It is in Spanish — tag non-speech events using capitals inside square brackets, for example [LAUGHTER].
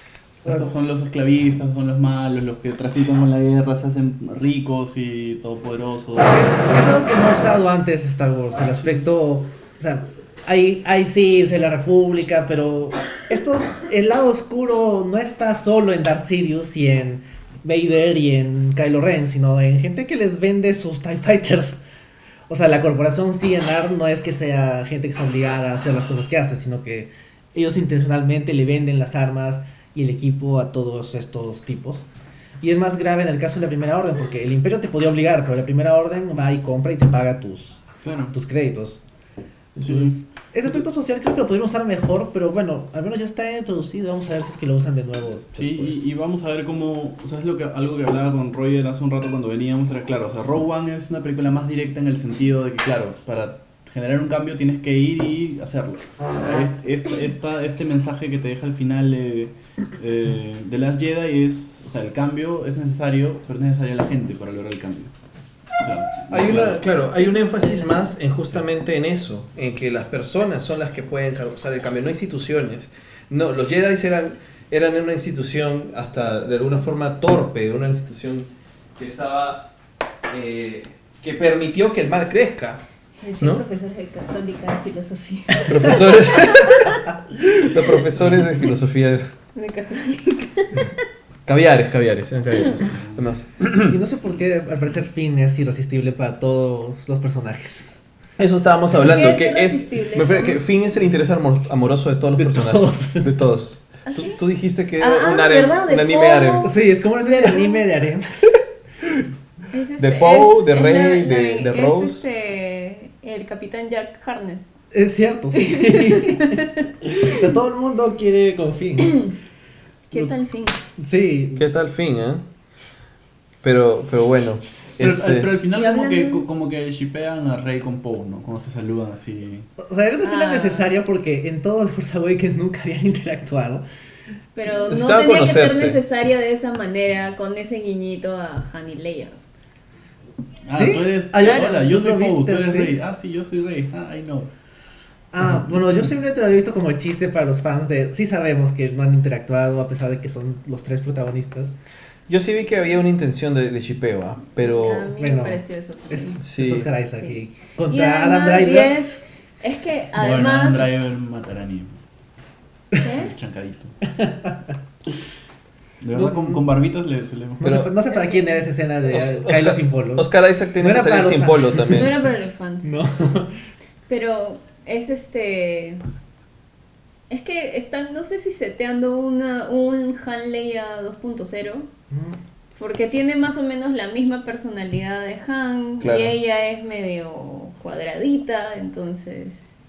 no, Estos son los esclavistas, son los malos, los que trafican con la guerra, se hacen ricos y todopoderosos. Es algo que no ha usado antes Star Wars, el aspecto, o sea, hay, hay sí, es la República, pero estos, el lado oscuro no está solo en Darth Sidious y en Vader y en Kylo Ren, sino en gente que les vende sus [LAUGHS] TIE Fighters. O sea, la corporación CNR no es que sea gente que está obligada a hacer las cosas que hace, sino que ellos intencionalmente le venden las armas y el equipo a todos estos tipos. Y es más grave en el caso de la primera orden, porque el imperio te podía obligar, pero la primera orden va y compra y te paga tus, Claro. tus créditos. Sí. Ese aspecto social creo que lo pudieron usar mejor, pero bueno, al menos ya está introducido. Vamos a ver si es que lo usan de nuevo. Sí, y, y vamos a ver cómo, o sea, es lo que, algo que hablaba con Roger hace un rato cuando veníamos, era claro, o sea, Rogue One es una película más directa en el sentido de que, claro, para generar un cambio tienes que ir y hacerlo. Este, este, esta- este mensaje que te deja al final eh, eh, de Last Jedi es, o sea, el cambio es necesario, pero es necesaria la gente para lograr el cambio. Hay una, claro. hay un énfasis más en justamente en eso, en que las personas son las que pueden causar el cambio, no instituciones. No, los Jedi eran, eran una institución hasta de alguna forma torpe, una institución que estaba eh, que permitió que el mal crezca. Decía ¿No? profesor de católica de filosofía. Profesores, [LAUGHS] los profesores de filosofía. De católica. Caviares, caviares, eran caviares. [LAUGHS] Además, Y no sé por qué, al parecer, Finn es irresistible para todos los personajes. eso estábamos hablando, ¿Qué que es es... irresistible? Me refiero a que Finn es el interés amor- amoroso de todos los De personajes. todos. De todos. ¿Ah, Tú, sí? tú dijiste que Ah, era un, ah, harem, ¿verdad? De un anime Poe. harem. Sí, es como una especie de anime de harem. [LAUGHS] Es De este- Poe, es- de es Rey, la- de- la- de es Rose. este, el capitán Jack Harness. Es cierto, sí. [LAUGHS] O sea, todo el mundo quiere con Finn. [CLEARS THROAT] ¿Qué tal fin? Sí. ¿Qué tal Finn, eh? Pero, pero bueno. Pero, este, pero al final como que, como que shipean a Rey con Poe, ¿no? Cuando se saludan así. O sea, era una escena Ah. necesaria porque en todo The Force Awakens nunca habían [LAUGHS] interactuado. Pero no tenía que ser necesaria de esa manera, con ese guiñito a Han y Leia. Ah, ¿Sí? tú eres. Ah, yo- hola, yo ¿tú soy Poe, tú eres sí? Rey. Ah, sí, yo soy Rey. Ah, I know. Ah, bueno, yo simplemente lo había visto como chiste para los fans de... Sí sabemos que no han interactuado a pesar de que son los tres protagonistas. yo sí vi que había una intención de, de shipeo, ¿ah? pero... a mí bueno, me pareció eso. Es, Sí. es Oscar Isaac. Sí. y Y contra además, Adam y Driver. es, es que Bueno, además. un driver matará a Neo. ¿Qué? Chancadito. [LAUGHS] De verdad, con, con barbitas le, se le No, Pero- sé, no sé para quién era esa escena de Os- Kylo Oscar- sin polo. Oscar Isaac tiene No que salir sin fans. polo también. No era para los fans. [LAUGHS] No. Pero es este. Es que están, no sé si seteando una, un Han Leia 2.0. Porque tiene más o menos la misma personalidad de Han. Claro. Y ella es medio cuadradita. Entonces,